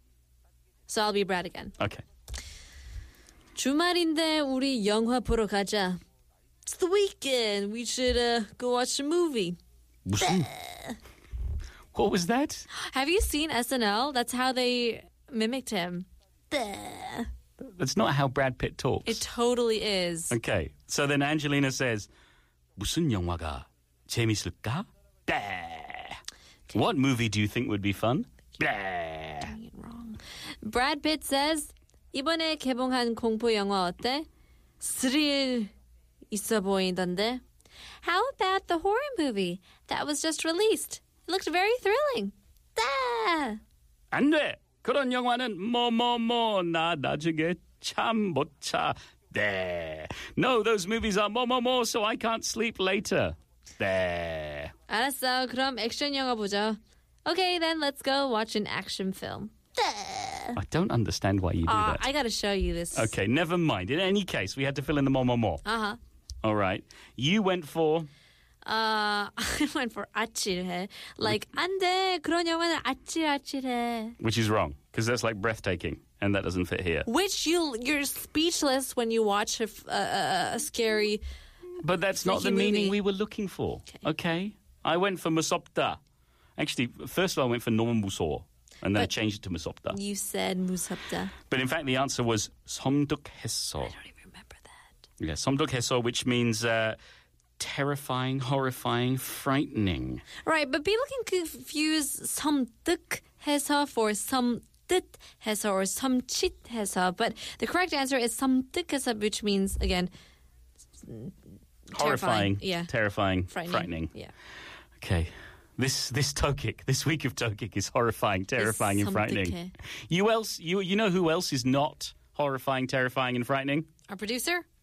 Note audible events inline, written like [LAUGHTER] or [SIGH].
So I'll be Brad again. Okay. [LAUGHS] 주말인데 우리 영화 보러 가자. It's the weekend. We should uh, go watch a movie. 무슨? What was that? Have you seen SNL? That's how they mimicked him. That's not how Brad Pitt talks. It totally is. Okay. So then Angelina says, 무슨 영화가 재밌을까? 네. What movie do you think would be fun? 네. Brad Pitt says 이번에 개봉한 공포 영화 어때? 스릴 있어 보이던데. How about the horror movie that was just released? It looked very thrilling. 네. 안 돼. 그런 영화는 뭐뭐뭐 나 나중에 참 못 자. 네. No, those movies are 뭐뭐뭐 so I can't sleep later. 네. 알았어. 그럼 액션 영화 보자. Okay, then let's go watch an action film. I don't understand why you do Uh, that. I gotta show you this. Okay, never mind. In any case, we had to fill in the 뭐뭐뭐. Uh-huh. All right. You went for Uh, [LAUGHS] I went for 아찔해. Like, 안 돼. 그런 영화는 아찔아찔해. which is wrong because that's like breathtaking and that doesn't fit here. Which you you're speechless when you watch a, f- a- a- a scary. But that's not the Freaky meaning we movie. were looking for. Okay. I went for Musopta. Actually, first of all, I went for Norman Musaw, and then I changed it to Musopta. You said 무섭다. But in fact, the answer was Somdukheso. I don't remember that. Yeah, Somdukheso, which means uh, terrifying, horrifying, frightening. Right, but people can confuse 섬뜩해서 for 섬뜻해서 or 섬찟해서. But the correct answer is 섬뜩해서, which means again Horrifying, Terrifying, yeah. terrifying, frightening. Yeah. Okay. This this Tokik, this week of Tokik is horrifying, terrifying, and frightening. Somdukhe. You else you you know who else is not horrifying, terrifying, and frightening? Our producer